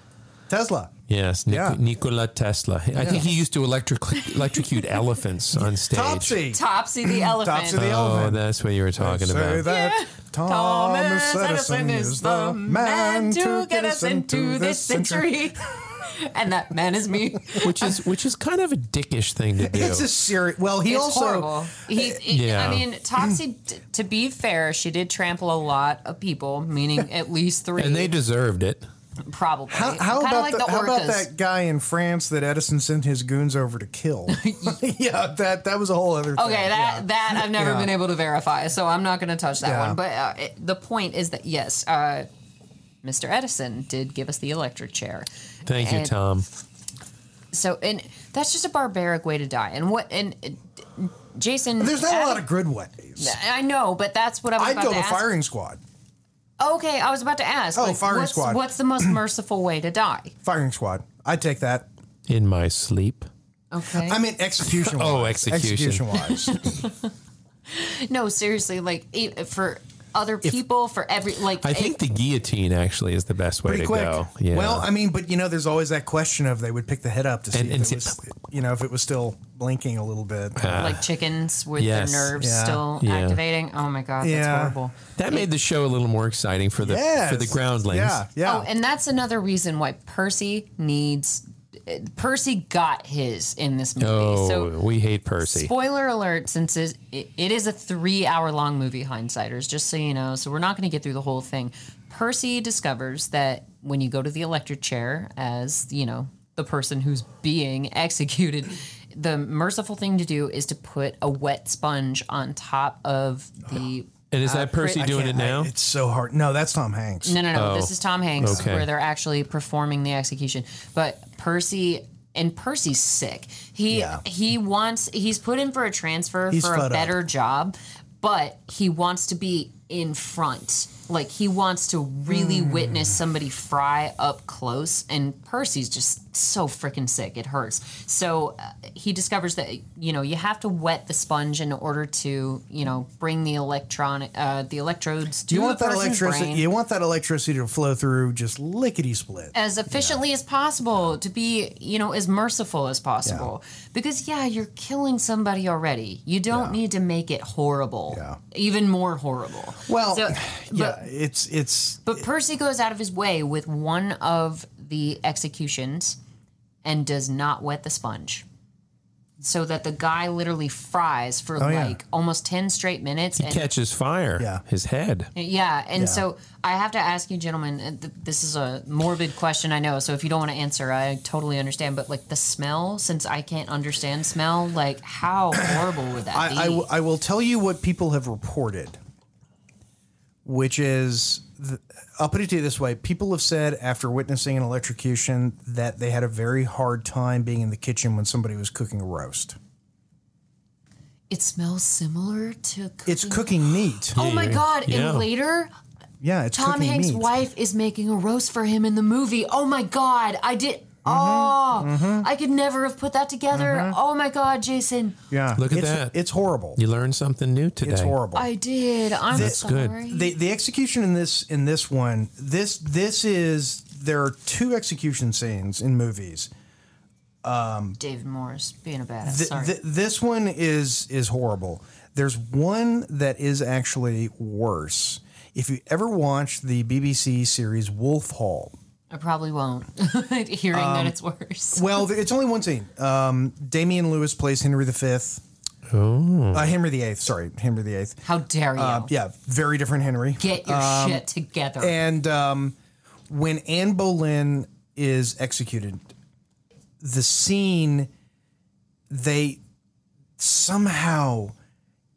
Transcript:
Tesla. Yes, Nic- Yeah. Nikola Tesla. I think he used to electric- electrocute elephants on stage. Topsy. Topsy the elephant. Topsy the Oh, elephant. that's what you were talking Say about. that Thomas Edison is the man to get us into this century. century. and that man is me. Which is which is kind of a dickish thing to do. It's a serious. Well, he It's also. horrible. He, he- Yeah. I mean, Topsy. t- to be fair, she did trample a lot of people, meaning at least three. and they deserved it. Probably. How, how Kinda about like the, the, how about orcas. that guy in France that Edison sent his goons over to kill? yeah, that that was a whole other. Okay, thing. that yeah. that I've never Yeah. been able to verify, so I'm not going to touch that Yeah. one. But uh, it, the point is that yes, uh, Mr. Edison did give us the electric chair. Thank you, And- Tom. So, and that's just a barbaric way to die. And what and uh, Jason, There's not a I- lot of good ways. I know, but that's what I was I'd about go to to ask. firing squad. Okay, I was about to ask. Oh, like, firing what's, squad. What's the most merciful way to die? Firing squad. I'd take that. In my sleep. Okay. I mean, execution. Oh, wise. execution. Execution wise. no, seriously, like e- for other people, for every like. I think the guillotine actually is the best way Pretty to quick. go. Yeah. Well, I mean, but you know, there's always that question of they would pick the head up to see And- if and it see- was, you know, if it was still blinking a little bit. like chickens with Yes. their nerves Yeah. still Yeah. activating. Oh my god, that's Yeah. horrible. that made the show a little more exciting for the Yes. for the groundlings. Yeah, yeah. Oh, and that's another reason why Percy needs. uh, Percy got his in this movie. Oh, so, we hate Percy. spoiler alert, since it, it it is a three hour long movie, Hindsighters, just so you know. So, we're not going to get through the whole thing. Percy discovers that when you go to the electric chair, as you know, the person who's being executed, the merciful thing to do is to put a wet sponge on top of the. and is that Percy I doing it Can't- I- now? it's so hard. No, that's Tom Hanks. Oh, No, no, no. this is Tom Hanks, okay. where they're actually performing the execution. But Percy and Percy's sick. He Yeah. he wants he's put in for a transfer He's for fed a up. better job, but he wants to be in front. Like he wants to really Hmm. witness somebody fry up close, and Percy's just so freaking sick. It hurts. So uh, he discovers that you know you have to wet the sponge in order to you know bring the electronic uh, the electrodes. You to want the that person's electricity? brain You want that electricity to flow through just lickety split. as efficiently as possible to be you know as merciful as possible because yeah you're killing somebody already you don't need to make it horrible Yeah. even more horrible Well, So- yeah, but, it's it's but percy goes out of his way with one of the executions and does not wet the sponge so that the guy literally fries for Oh, yeah. like almost 10 straight minutes and Catches fire. Yeah. His head. yeah, and so I have to ask you, gentlemen. uh, Th- this is a morbid question, I know. So if you don't want to answer, I totally understand. But like the smell, since I can't understand smell, like how horrible would that I, be? I w- I will tell you what people have reported, which is, th- I'll put it to you this way: people have said after witnessing an electrocution that they had a very hard time being in the kitchen when somebody was cooking a roast. it smells similar to. Cooking. It's cooking meat. Oh my god! Yeah. And later, Yeah, it's Tom cooking Hanks' meat. wife is making a roast for him in the movie. Oh my god! I did. Mm-hmm, oh, I could never have put that together. Oh my god, Jason! Yeah, Look at it's, that. It's horrible. You learn something new today. It's horrible. I did. I'm good. sorry. the the execution in this in this one this this is there are two execution scenes in movies. David Morris being a badass. Th- sorry. th- this one is is horrible. There's one that is actually worse. If you ever watched the BBC series Wolf Hall, I probably won't. Hearing Um, that it's worse. well, th- it's only one scene. Um, Damian Lewis plays Henry V. Oh, uh, Henry VIII. Sorry, Henry VIII. How dare you? Uh, yeah, very different Henry. Get your shit together. um, And um, when Anne Boleyn is executed, the scene they somehow